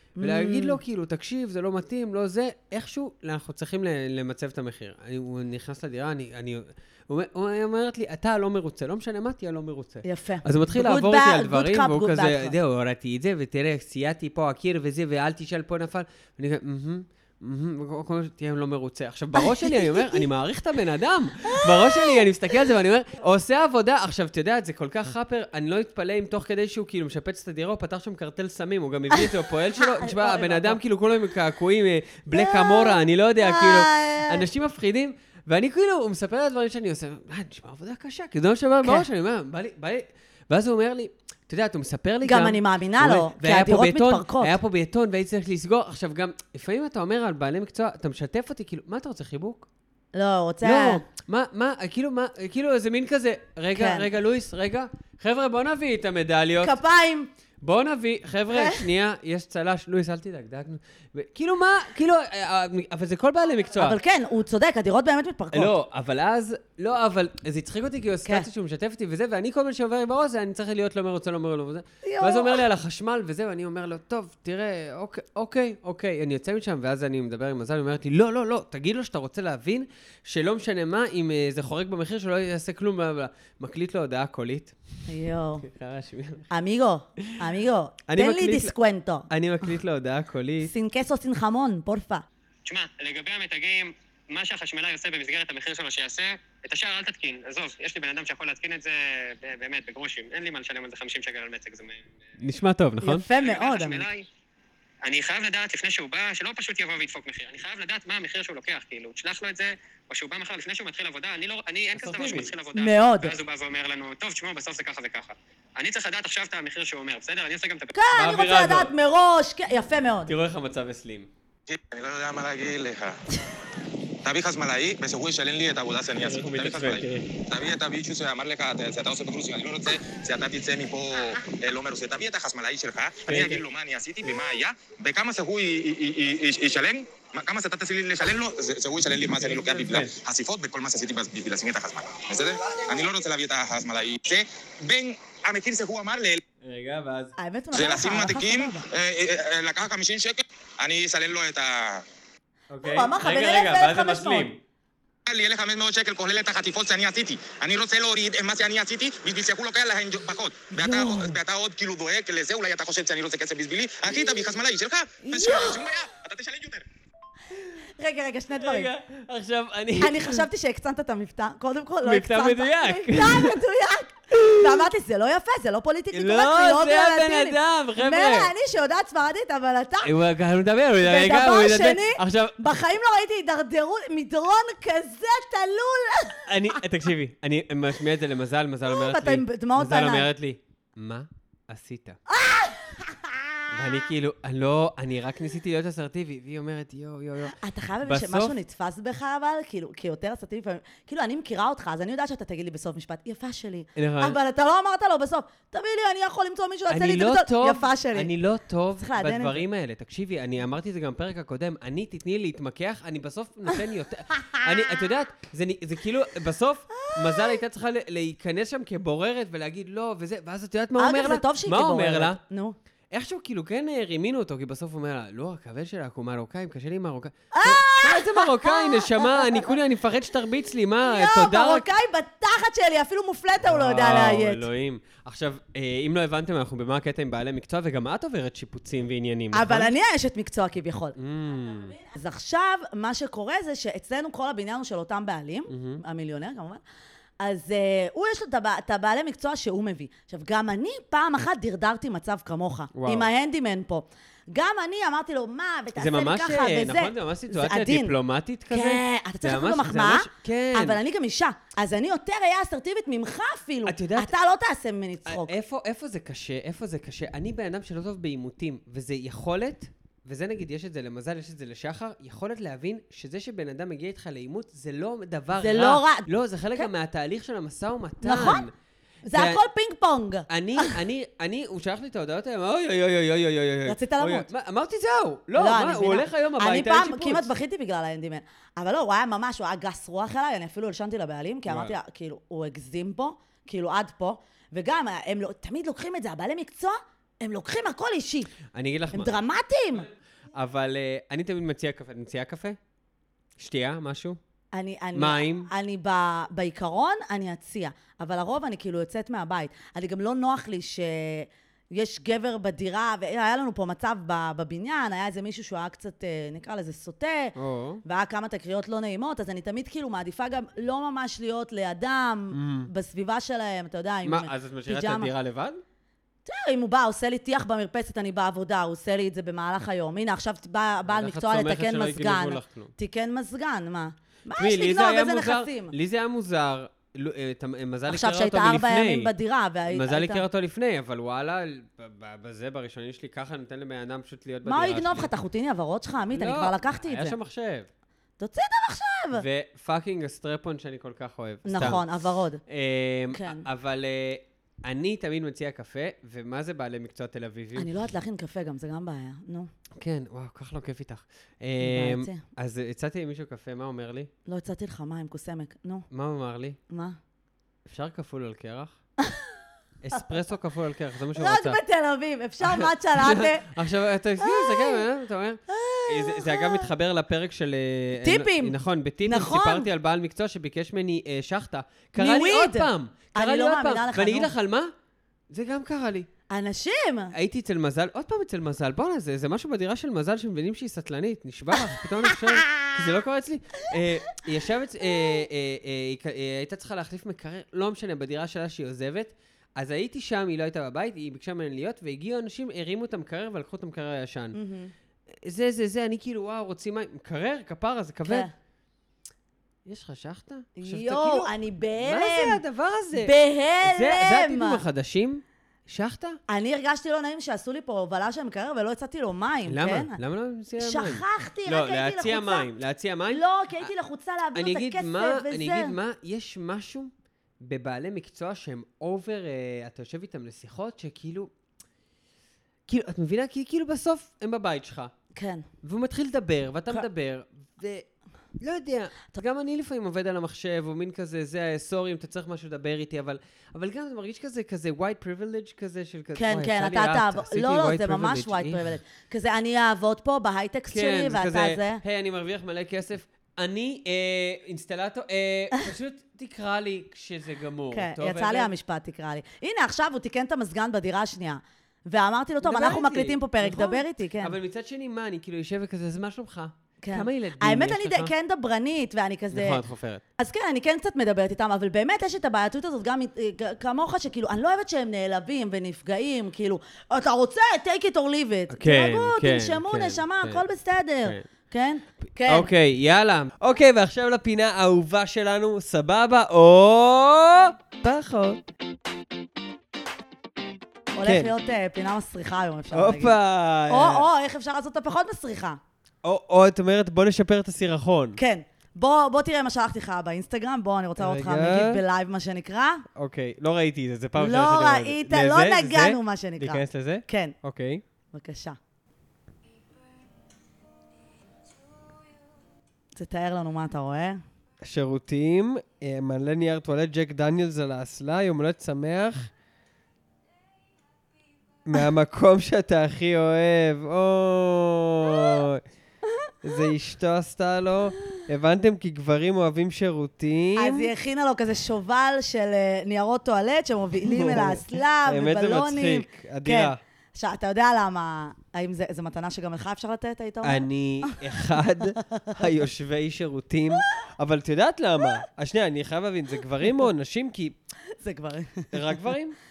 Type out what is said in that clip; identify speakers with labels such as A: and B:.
A: ולהגיד לו, כאילו, תקשיב, זה לא מתאים, לא זה. איכשהו, אנחנו צריכים ל- למצב את המחיר. אני, הוא נכנס לדירה, אני... אני הוא, אומר- היא אומרת לי, אתה לא מרוצה. לא משנה מה, תהיה לא מרוצה.
B: יפה.
A: אז הוא מתחיל
B: כן. Good
A: לעבור איתי
B: bad-
A: על
B: good
A: דברים,
B: cup,
A: והוא
B: good
A: כזה,
B: bad cup.
A: זהו, הורדתי את זה, ותראה, סייעתי פה הקיר וזה, ואל תשאל פה נפל. ואני כזה, "מהמם, מהמם", וכל- כל הזמן תהיה לא מרוצה. עכשיו, בראש שלי אני אומר, אני מעריך את הבן אדם. בראש שלי אני מסתכל על זה ואני אומר, עושה עבודה. עכשיו, אתה יודע, זה כל כך חאפר, אני לא אתפלא אם תוך כדי שהוא כאילו משפץ את הדירה, הוא פתח שם קרטל סמים, הוא גם הביא את זה, הפועל שלו. תשמע,
B: אוי, אה,
A: הבן
B: ואבוי.
A: אדם כאילו כולו עם קעקועים, אה, בלק אמורה, אני לא יודע,
B: איי.
A: כאילו, אנשים מפחידים. ואני כאילו, הוא מספר על הדברים שאני עושה, אה, נשמע עבודה קשה, כי זה מה שבא
B: כן.
A: בראש, אני אומר, בא לי, בא לי, ואז הוא אומר לי, אתה יודע, אתה מספר לי גם...
B: גם אני מאמינה
A: הוא
B: לו,
A: אומר,
B: כי
A: "והיה פה
B: הדירות
A: בעיתון,
B: מתפרקות."
A: היה פה בעיתון והייתי צריך לסגור. עכשיו גם, לפעמים אתה אומר על בעלי מקצוע, אתה משתף אותי, כאילו, מה אתה רוצה, חיבוק?
B: לא, הוא רוצה...
A: לא, מה, מה, כאילו, מה, כאילו, איזה מין כזה, רגע,
B: כן.
A: רגע, לואיס, רגע, חבר'ה, בוא נביא את המדליות.
B: כפיים.
A: בואו נביא,
B: כן.
A: חבר'ה, שנייה, יש צל"ש, לואיס, אל תדאג, דאגנו. ו- כאילו מה, כאילו, אה, אה, אבל זה כל בעלי מקצוע.
B: אבל כן, הוא צודק, הדירות באמת מתפרקות.
A: לא, אבל אז, לא, אבל זה הצחיק אותי,
B: כן.
A: כי הוא הסטטוס שהוא משתף אותי וזה, ואני כל מה שעובר לי בראש זה, אני צריך להיות לא מרוצה, לא מרוצה, לא מרוצה.
B: יואו.
A: ואז הוא אומר לי על החשמל וזה, ואני אומר לו, טוב, תראה, אוקיי, אוקיי, אוקיי, אני יוצא משם, ואז אני מדבר עם מזל, היא אומרת לי, לא, לא, לא, תגיד לו שאתה רוצה להבין שלא משנה מה, אם אה, זה חורג במחיר, שלא יעשה כלום, בלה, בלה. מקליט לו הודעה קולית.
B: יואו.
A: קרה השמיעה.
B: אמיגו, אמיגו,
A: אני
B: תן לי
A: מקליט ל-
B: דיסקוונטו.
A: אני מקליט לו הודעה קולית.
B: סין קסו, סין חמון, פורפה.
C: תשמע, לגבי המתגים, מה שהחשמלאי עושה במסגרת המחיר שלו שיעשה, את השאר אל תתקין. עזוב, יש לי בן אדם שיכול להתקין את זה ב- באמת בגרושים. אין לי מה לשלם על זה 50 שקל על מצג, זה... מ-
A: נשמע טוב, נכון?
B: יפה
C: לגבי
B: מאוד,
C: החשמלאי,
B: אמיגו.
C: אני חייב לדעת לפני שהוא בא, שלא פשוט יבוא וידפוק מחיר. אני חייב לדעת מה המחיר שהוא לוקח, כאילו, תשלח לו את זה, או שהוא בא מחר לפני שהוא מתחיל עבודה, אני לא, אני, אין כזה דבר שהוא
A: אסרטיבי.
C: מתחיל עבודה.
B: מאוד.
C: ואז הוא בא ואומר לנו, טוב, תשמעו, בסוף זה ככה וככה. אני צריך לדעת עכשיו את המחיר שהוא אומר, בסדר? אני עושה גם את הפ...
B: כן, אני
A: באווירה
B: רוצה לדעת
A: הזאת.
B: מראש, כן, יפה מאוד.
A: תראו איך המצב הסלים.
D: אני לא יודע מה להגיד לך. תביא חשמלאי, בסוף הוא ישלם לי את העבודה שאני אעשה.
A: אנחנו
D: תביא
A: מתעצבן,
D: חשמלאי. תביא את הביצ'ו שאמר לך, "אתה- שאתה עושה בגרושים, אני לא רוצה שאתה תצא מפה אה, לא מרוסה. תביא את החשמלאי שלך, אני אגיד לו מה אני עשיתי ומה היה, וכמה שהוא י- י- י- י- ישלם, מה- כמה שאתה תעשה לי לשלם לו, זה- שהוא ישלם לי מה שאני לוקח בשביל החשיפות וכל מה שעשיתי בשביל לשים את החשמלאי. בסדר? אני לא רוצה להביא את החשמלאי. זה בין המחיר שהוא אמר ל...
A: רגע, ואז...
B: האמת, הוא
D: זה
B: נתן לך
D: לשים
B: הערכה
D: מתיקים,
B: סבבה.
D: אה, אה, אה, לקח 50 שקל, אני אשלם לו את ה...
A: אוקיי.
B: הוא אמר לך, בין
A: רגע,
B: אלף
A: רגע,
B: לאלף
A: ואז הם
B: חמש מאות.
A: מסלים.
D: יהיה לך 500 שקל כולל את החטיפות שאני עשיתי. אני רוצה להוריד את מה שאני עשיתי בשביל שהוא לוקח להן פחות. ואתה-
B: יואו.
D: ואתה עוד כאילו דואג לזה, אולי אתה חושב שאני רוצה כסף בשבילי? אחי, תביא חשמלאי שלך.
B: יואו.
D: ושום- שום בעיה, אתה תשלם יותר.
B: רגע, רגע, שני דברים.
A: רגע, עכשיו אני...
B: אני חשבתי שהקצנת את המבטא, קודם כל לא
A: מבטא
B: הקצנת.
A: מדויק.
B: מבטא מדויק. ואמרתי, זה לא יפה, זה לא פוליטיקלי
A: לא,
B: קורקט, להיות
A: זה הבן
B: ללטינית."
A: אדם, חבר'ה.
B: מילא אני שיודעת ספרדית, אבל אתה...
A: הוא ככה מדבר, הוא רגע, הוא
B: ודבר
A: מדבר.
B: שני,
A: עכשיו,
B: בחיים לא ראיתי הידרדרות, מדרון כזה תלול.
A: אני, תקשיבי, אני משמיע את זה למזל, מזל אומרת
B: ואתה
A: לי,
B: עם דמעות
A: מזל
B: בעיניים.
A: אומרת לי, מה עשית? ואני כאילו, "אני לא, אני רק ניסיתי להיות אסרטיבי, והיא אומרת, יואו, יואו, יואו.
B: אתה חייב להבין
A: בסוף-
B: שמשהו נתפס בך, אבל, כאילו, כיותר סרטים לפעמים. כאילו, אני מכירה אותך, אז אני יודעת שאתה תגיד לי בסוף משפט, יפה שלי.
A: נכון.
B: אבל אתה לא אמרת לו בסוף, תביא לי, אני יכול למצוא מישהו, יעשה לי
A: אני
B: את
A: לא
B: הגדול."
A: טוב,
B: יפה שלי.
A: אני לא טוב
B: צריך לעדן את
A: בדברים האלה. תקשיבי, אני אמרתי את זה גם בפרק הקודם, אני, תתני לי להתמקח, אני בסוף נותן יותר... אני, את יודעת, זה נ- זה כאילו, בסוף, מזל הייתה צריכה ל- להיכנס שם כבוררת ולהגיד לא, וזה, ואז את יודעת מה הוא אומר לה?
B: אגב, זה טוב שהיא
A: מה הוא אומר
B: כבוררת.
A: לה?
B: נו.
A: איכשהו כאילו כן אה, רימינו אותו, כי בסוף הוא אומר לה, לא, הכבד שלך הוא מרוקאי, קשה לי עם מרוקאי.
B: אה!
A: "מה, איזה מרוקאי, נשמה, אני כולי, אני מפחד שתרביץ לי, מה,
B: לא,
A: אה, תודה רק...
B: מרוקאי בתחת שלי, אפילו מופלטה הוא לא יודע לאיית.
A: וואו, אלוהים. עכשיו, אה, אם לא הבנתם, אנחנו במה הקטע עם בעלי מקצוע, וגם את עוברת שיפוצים ועניינים,
B: אבל
A: נכון?
B: אני האשת מקצוע כביכול.
A: Mm,
B: אז עכשיו, מה שקורה זה שאצלנו כל הבניין הוא של אותם בעלים,
A: Mm-hmm.
B: המיליונר כמובן, אז uh, הוא יש לו את הבע- את הבעלי מקצוע שהוא מביא. עכשיו, גם אני פעם אחת דרדרתי מצב כמוך,
A: וואו.
B: עם ההנדימן פה. גם אני אמרתי לו, מה,
A: זה
B: ותעשה לי
A: ממש,
B: ככה,
A: אה,
B: וזה.
A: נכון? זה ממש סיטואציה
B: עדין.
A: דיפלומטית כזה?
B: כן, אתה
A: זה
B: צריך לתת
A: ממש-
B: לו
A: זה
B: מחמאה,
A: ממש- כן.
B: אבל אני גם אישה, אז אני יותר אהיה אסרטיבית ממך אפילו.
A: את יודעת-
B: אתה לא תעשה ממני צחוק.
A: אה, איפה, איפה זה קשה? איפה זה קשה? אני בן אדם שלא טוב בעימותים, וזה יכולת, וזה נגיד, יש את זה למזל, יש את זה לשחר, יכולת להבין שזה שבן אדם מגיע איתך לעימות, זה לא דבר רע.
B: זה לא רע.
A: לא, זה חלק
B: כן.
A: גם מהתהליך של המשא ומתן.
B: נכון. זה
A: אה, זה-
B: הכל פינג פונג.
A: אני, אני, אני, הוא שלח לי את ההודעות האלה, אוי אוי אוי אוי אוי אוי אוי.
B: רצית
A: אוי,
B: למות.
A: מה, אמרתי זהו. לא, מה,
B: אני
A: הוא
B: מבינה.
A: הולך היום הביתה,
B: אני
A: אין
B: פעם
A: שיפוץ.
B: כמעט בכיתי בגלל האנדימן. אבל לא, הוא היה ממש, הוא היה גס רוח אליי, אני אפילו הלשנתי לבעלים, כי
A: וואי.
B: אמרתי לה, כאילו, הוא הגזים פה, כאילו, עד פה. וגם, הם לא- תמיד לוקחים את זה, הבעלי מקצוע, הם לוקחים הכל אישי.
A: אני אגיד לך
B: הם
A: מה,
B: דרמטיים.
A: אבל אה, אני תמיד מציע קפה, את מציעה קפה? שתייה, משהו?
B: אני, אני,
A: מים?
B: אני ב, בעיקרון, אני אציע. אבל לרוב אני כאילו יוצאת מהבית. אני גם לא נוח לי ש... יש גבר בדירה, והיה לנו פה מצב ב- בבניין, היה איזה מישהו שהוא היה קצת, אה, נקרא לזה סוטה,
A: או.
B: והיה כמה תקריות לא נעימות, אז אני תמיד כאילו מעדיפה גם לא ממש להיות לידם, בסביבה שלהם, אתה יודע, עם
A: Mm. מה, אז את משאירה את
B: פיג'מה. אה,
A: הדירה לבד?
B: תראה, אם הוא בא, עושה לי טיח במרפסת, אני בעבודה, הוא עושה לי את זה במהלך היום. הנה, עכשיו בא בעל
A: איך את
B: מקצוע
A: סומכת
B: לתקן
A: שלא
B: מזגן.
A: יגנבו לך כלום?
B: תיקן מזגן, מה? מה
A: תשמעי,
B: יש
A: לי זה
B: לגנוב?
A: היה
B: איזה
A: מוזר-
B: נכסים?
A: לי זה היה מוזר, לו- אה, ת- אה, מזל
B: עכשיו
A: הכירה אותו
B: שהיית
A: מלפני.
B: ארבע ימים בדירה, והיית...
A: מזל
B: היית-
A: הכיר אותו לפני, אבל וואלה, ב- ב- בזה, בראשונים שלי, ככה נותן לבן אדם פשוט להיות בדירה
B: מה הוא יגנוב
A: שלי.
B: לך? את החוטים הוורוד שלך, עמית? אני
A: לא,
B: כבר לקחתי את
A: היה
B: זה.
A: שם מחשב.
B: תוציא את המחשב!
A: ופאקינג הסטרפון שאני כל כך אוהב. סתם.
B: נכון, הוורוד.
A: אמ,
B: נכון. כן.
A: אבל אה, אני תמיד מציע קפה, ומה זה בעלי מקצוע תל אביבים?
B: אני לא יודעת להכין קפה גם, זה גם בעיה. נו,
A: כן, וואו, כך לא כיף איתך. אמ,
B: בעייתי.
A: אז הצעתי למישהו קפה, מה אומר לי?
B: לא הצעתי לך מים, קוסמק. נו,
A: מה הוא אמר לי?
B: מה?
A: אפשר כפול על קרח? אספרסו כפול על קרח, זה מה שהוא
B: רק
A: רצה.
B: לא, בתל אביב, אפשר מאצ'ה לאטה.
A: עכשיו, אתה מסתכל, אה, אתה אומר, אה, זה- זה אגב מתחבר לפרק של... אה,
B: טיפים.
A: אה, נכון, בטיפים
B: נכון.
A: סיפרתי על בעל מקצוע שביקש ממני אה, שחטה. קרה לי
B: מוויד.
A: עוד פעם.
B: אני
A: קרה לי
B: לא
A: עוד
B: מאמינה
A: פעם.
B: לך,
A: ואני
B: נו.
A: אגיד לך על מה? זה גם קרה לי.
B: אנשים!
A: הייתי אצל מזל, עוד פעם אצל מזל, בואנה, זה, זה משהו בדירה של מזל שמבינים שהיא סטלנית, נשבע לך, פתאום אני חושב, כי זה לא קורה אצלי. אה, היא יושבת, אה, אה, אה, היא כ- אה, הייתה צריכה להחליף מקרר, לא משנה, בדירה שלה שהיא עוזבת, אז הייתי שם, היא לא הייתה בבית, היא ביקשה ממני להיות, והגיעו אנשים, הרימו את המקרר ולקחו את המקרר הישן. זה, זה, זה, אני כאילו, וואו, רוצים מים, מקרר, כפרה, זה כבד.
B: כן.
A: יש לך שחטה? עכשיו, אתה כאילו,
B: יואו, אני
A: מה זה
B: בהלם!
A: הדבר הזה? זה- זה הטיפים
B: בהלם!
A: החדשים? שחטה?
B: אני הרגשתי לא נעים שעשו לי פה הובלה של מקרר ולא הצעתי לו מים,
A: למה?
B: כן?
A: למה לא מציע מים?
B: שכחתי,
A: לא,
B: רק הייתי לחוצה.
A: להציע מים, להציע מים. אה,
B: לא, כי הייתי לחוצה
A: אני
B: להעביר את
A: אגיד
B: הכסף
A: מה,
B: וזה.
A: אני אגיד מה, יש משהו בבעלי מקצוע שהם אובר, אה, אתה יושב איתם לשיחות, שכאילו, כאילו, את מבינה? כי כאילו בסוף הם בבית שלך,
B: כן.
A: והוא מתחיל לדבר, ואתה
B: כן.
A: מדבר, ו... לא יודע, גם אני לפעמים עובד על המחשב, או מין כזה, זה אה, סורי אם אתה צריך משהו לדבר איתי, אבל, אבל גם זה מרגיש כזה, כזה white privilege כזה, של כזה,
B: כן,
A: וואי,
B: כן,
A: יצא לי
B: אתה
A: רע,
B: תעבוד.
A: עשיתי
B: לא, לא,
A: white
B: זה ממש
A: privilege, אה?
B: white
A: איך?
B: privilege. כזה, אני אעבוד פה בהייטקס שלי,
A: כן, זה
B: ואתה
A: כזה,
B: זה.
A: היי, אני מרוויח מלא כסף. אני אה, אינסטלטור, אה, פשוט תקרא לי כשזה גמור.
B: כן,
A: טוב,
B: יצא לי
A: אמת?
B: המשפט, תקרא לי. הנה, עכשיו הוא תיקן את המזגן בדירה השנייה. ואמרתי לו, טוב,
A: דבר
B: אנחנו
A: איתי,
B: מקליטים פה פרק,
A: נכון.
B: דבר איתי, כן.
A: אבל מצד שני, מה, אני כאילו יושב וכזה, אז מה שלומך?
B: כן.
A: כמה ילדים יש לך?
B: האמת, אני די- כן דברנית, ואני כזה...
A: נכון, את חופרת.
B: אז כן, אני כן קצת מדברת איתם, אבל באמת יש את הבעייתיות הזאת גם אה, ג- כמוך, שכאילו, אני לא אוהבת שהם נעלבים ונפגעים, כאילו, אתה רוצה, take it or leave it.
A: כן,
B: תירגעו,
A: כן,
B: תנשמו,
A: כן,
B: נשמה,
A: כן.
B: הכל בסדר. כן? כן.
A: אוקיי, יאללה. אוקיי, ועכשיו לפינה האהובה שלנו, סבבה, או... פחות.
B: הולך
A: כן.
B: להיות אה, פינה מסריחה היום, אפשר להגיד.
A: הופה.
B: או, או, איך אפשר לעשות אותה פחות מסריחה?
A: או, או, את אומרת, בוא נשפר את הסירחון.
B: כן. בוא, בוא תראה מה שלחתי לך באינסטגרם, בוא, אני רוצה לראות אותך
A: רגע.
B: מגיב בלייב, מה שנקרא.
A: אוקיי, לא ראיתי את זה, זה פעם
B: לא
A: ראשונה שאני רואה את זה.
B: ראית, לא
A: לזה,
B: נגענו,
A: זה?
B: מה שנקרא.
A: להיכנס לזה?
B: כן,
A: אוקיי.
B: בבקשה. תתאר לנו מה אתה רואה.
A: שירותים, אה, מלא נייר טואלט, ג'ק דניאלס על האסלה, יום הולדת שמח. מהמקום שאתה הכי אוהב, אוי. זה אשתו עשתה לו. הבנתם כי גברים אוהבים שירותים?
B: אז היא הכינה לו כזה שובל של אה, ניירות טואלט שמובילים אל האסלה ובלונים.
A: האמת זה מצחיק, אדירה.
B: כן. עכשיו, אתה יודע למה, האם זה- זו מתנה שגם לך אפשר לתת, היית אומר?
A: אני אחד היושבי שירותים, אבל את יודעת למה? אז שנייה, אני חייב להבין, זה גברים או נשים? כי
B: זה כבר...
A: רק גברים?